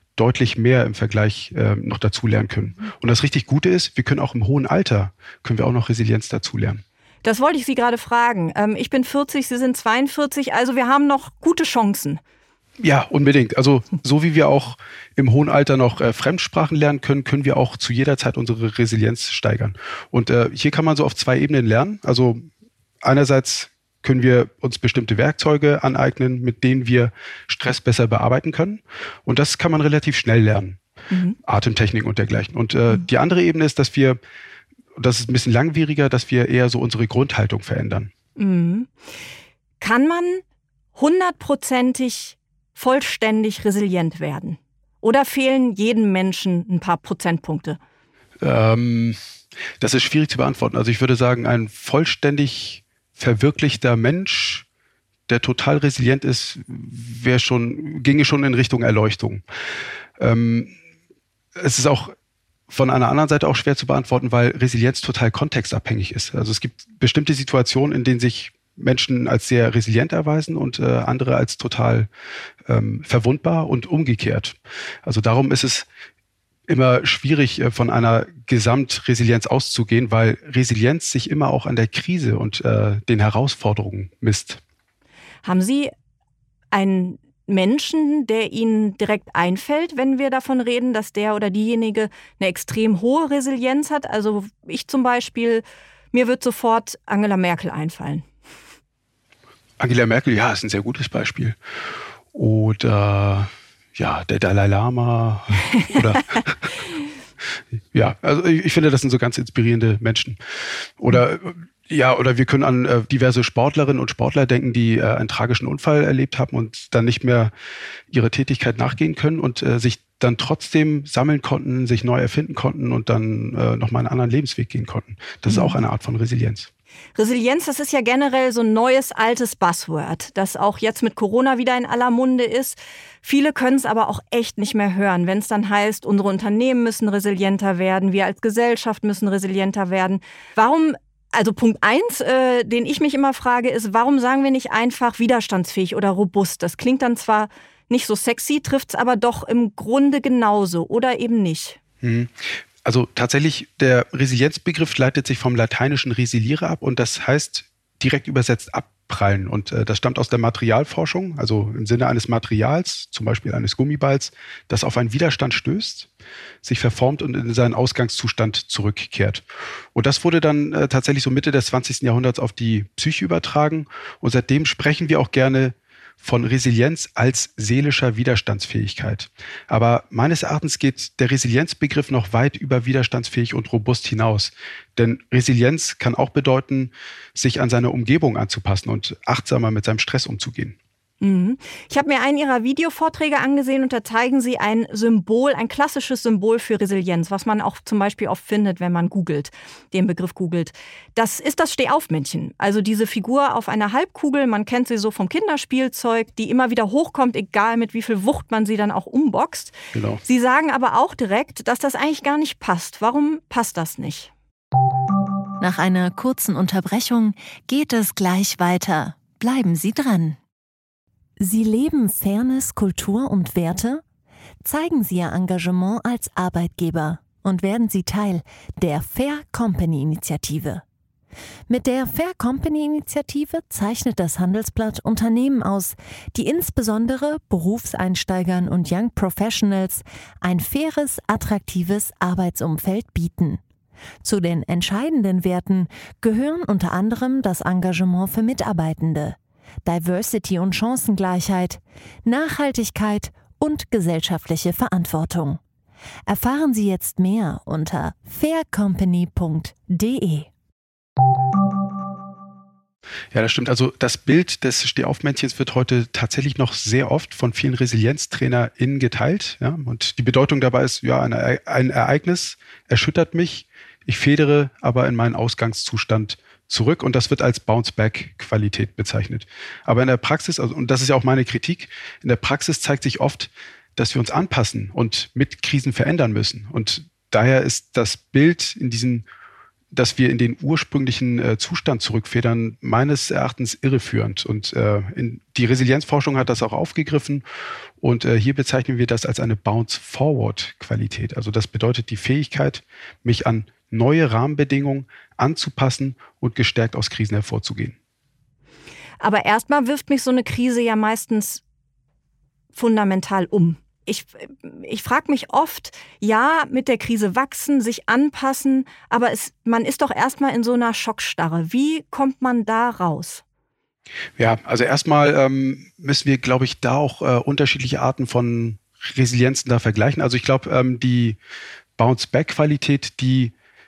deutlich mehr im Vergleich äh, noch dazulernen können. Und das richtig Gute ist, wir können auch im hohen Alter, können wir auch noch Resilienz dazulernen. Das wollte ich Sie gerade fragen. Ähm, ich bin 40, Sie sind 42, also wir haben noch gute Chancen. Ja, unbedingt. Also so wie wir auch im hohen Alter noch äh, Fremdsprachen lernen können, können wir auch zu jeder Zeit unsere Resilienz steigern. Und äh, hier kann man so auf zwei Ebenen lernen. Also einerseits können wir uns bestimmte Werkzeuge aneignen, mit denen wir Stress besser bearbeiten können. Und das kann man relativ schnell lernen. Mhm. Atemtechnik und dergleichen. Und äh, mhm. die andere Ebene ist, dass wir, das ist ein bisschen langwieriger, dass wir eher so unsere Grundhaltung verändern. Mhm. Kann man hundertprozentig vollständig resilient werden? Oder fehlen jedem Menschen ein paar Prozentpunkte? Ähm, das ist schwierig zu beantworten. Also ich würde sagen, ein vollständig verwirklichter Mensch, der total resilient ist, wäre schon, ginge schon in Richtung Erleuchtung. Ähm, es ist auch von einer anderen Seite auch schwer zu beantworten, weil Resilienz total kontextabhängig ist. Also es gibt bestimmte Situationen, in denen sich Menschen als sehr resilient erweisen und äh, andere als total ähm, verwundbar und umgekehrt. Also darum ist es immer schwierig, äh, von einer Gesamtresilienz auszugehen, weil Resilienz sich immer auch an der Krise und äh, den Herausforderungen misst. Haben Sie einen Menschen, der Ihnen direkt einfällt, wenn wir davon reden, dass der oder diejenige eine extrem hohe Resilienz hat? Also ich zum Beispiel, mir wird sofort Angela Merkel einfallen. Angela Merkel, ja, ist ein sehr gutes Beispiel. Oder ja, der Dalai Lama oder ja, also ich, ich, finde, das sind so ganz inspirierende Menschen. Oder ja, oder wir können an äh, diverse Sportlerinnen und Sportler denken, die äh, einen tragischen Unfall erlebt haben und dann nicht mehr ihrer Tätigkeit nachgehen können und äh, sich dann trotzdem sammeln konnten, sich neu erfinden konnten und dann äh, nochmal einen anderen Lebensweg gehen konnten. Das mhm. ist auch eine Art von Resilienz. Resilienz, das ist ja generell so ein neues, altes Buzzword, das auch jetzt mit Corona wieder in aller Munde ist. Viele können es aber auch echt nicht mehr hören, wenn es dann heißt, unsere Unternehmen müssen resilienter werden, wir als Gesellschaft müssen resilienter werden. Warum also Punkt eins, äh, den ich mich immer frage, ist, warum sagen wir nicht einfach widerstandsfähig oder robust? Das klingt dann zwar nicht so sexy, trifft es aber doch im Grunde genauso oder eben nicht. Hm. Also tatsächlich, der Resilienzbegriff leitet sich vom lateinischen resiliere ab und das heißt direkt übersetzt abprallen. Und äh, das stammt aus der Materialforschung, also im Sinne eines Materials, zum Beispiel eines Gummiballs, das auf einen Widerstand stößt, sich verformt und in seinen Ausgangszustand zurückkehrt. Und das wurde dann äh, tatsächlich so Mitte des 20. Jahrhunderts auf die Psyche übertragen. Und seitdem sprechen wir auch gerne von Resilienz als seelischer Widerstandsfähigkeit. Aber meines Erachtens geht der Resilienzbegriff noch weit über widerstandsfähig und robust hinaus. Denn Resilienz kann auch bedeuten, sich an seine Umgebung anzupassen und achtsamer mit seinem Stress umzugehen. Mhm. Ich habe mir einen Ihrer Videovorträge angesehen und da zeigen Sie ein Symbol, ein klassisches Symbol für Resilienz, was man auch zum Beispiel oft findet, wenn man googelt, den Begriff googelt. Das ist das Stehaufmännchen. Also diese Figur auf einer Halbkugel, man kennt sie so vom Kinderspielzeug, die immer wieder hochkommt, egal mit wie viel Wucht man sie dann auch umboxt. Genau. Sie sagen aber auch direkt, dass das eigentlich gar nicht passt. Warum passt das nicht? Nach einer kurzen Unterbrechung geht es gleich weiter. Bleiben Sie dran. Sie leben Fairness, Kultur und Werte? Zeigen Sie Ihr Engagement als Arbeitgeber und werden Sie Teil der Fair Company Initiative. Mit der Fair Company Initiative zeichnet das Handelsblatt Unternehmen aus, die insbesondere Berufseinsteigern und Young Professionals ein faires, attraktives Arbeitsumfeld bieten. Zu den entscheidenden Werten gehören unter anderem das Engagement für Mitarbeitende, Diversity und Chancengleichheit, Nachhaltigkeit und gesellschaftliche Verantwortung. Erfahren Sie jetzt mehr unter faircompany.de. Ja, das stimmt. Also das Bild des Stehaufmännchens wird heute tatsächlich noch sehr oft von vielen ResilienztrainerInnen geteilt. Ja? Und die Bedeutung dabei ist, ja, ein, ein Ereignis erschüttert mich, ich federe aber in meinen Ausgangszustand zurück und das wird als Bounce-Back-Qualität bezeichnet. Aber in der Praxis, also, und das ist ja auch meine Kritik, in der Praxis zeigt sich oft, dass wir uns anpassen und mit Krisen verändern müssen. Und daher ist das Bild in diesen, dass wir in den ursprünglichen äh, Zustand zurückfedern, meines Erachtens irreführend. Und äh, in, die Resilienzforschung hat das auch aufgegriffen. Und äh, hier bezeichnen wir das als eine Bounce-Forward-Qualität. Also das bedeutet die Fähigkeit, mich an neue Rahmenbedingungen anzupassen und gestärkt aus Krisen hervorzugehen. Aber erstmal wirft mich so eine Krise ja meistens fundamental um. Ich, ich frage mich oft, ja, mit der Krise wachsen, sich anpassen, aber es, man ist doch erstmal in so einer Schockstarre. Wie kommt man da raus? Ja, also erstmal ähm, müssen wir, glaube ich, da auch äh, unterschiedliche Arten von Resilienzen da vergleichen. Also ich glaube, ähm, die Bounce-Back-Qualität, die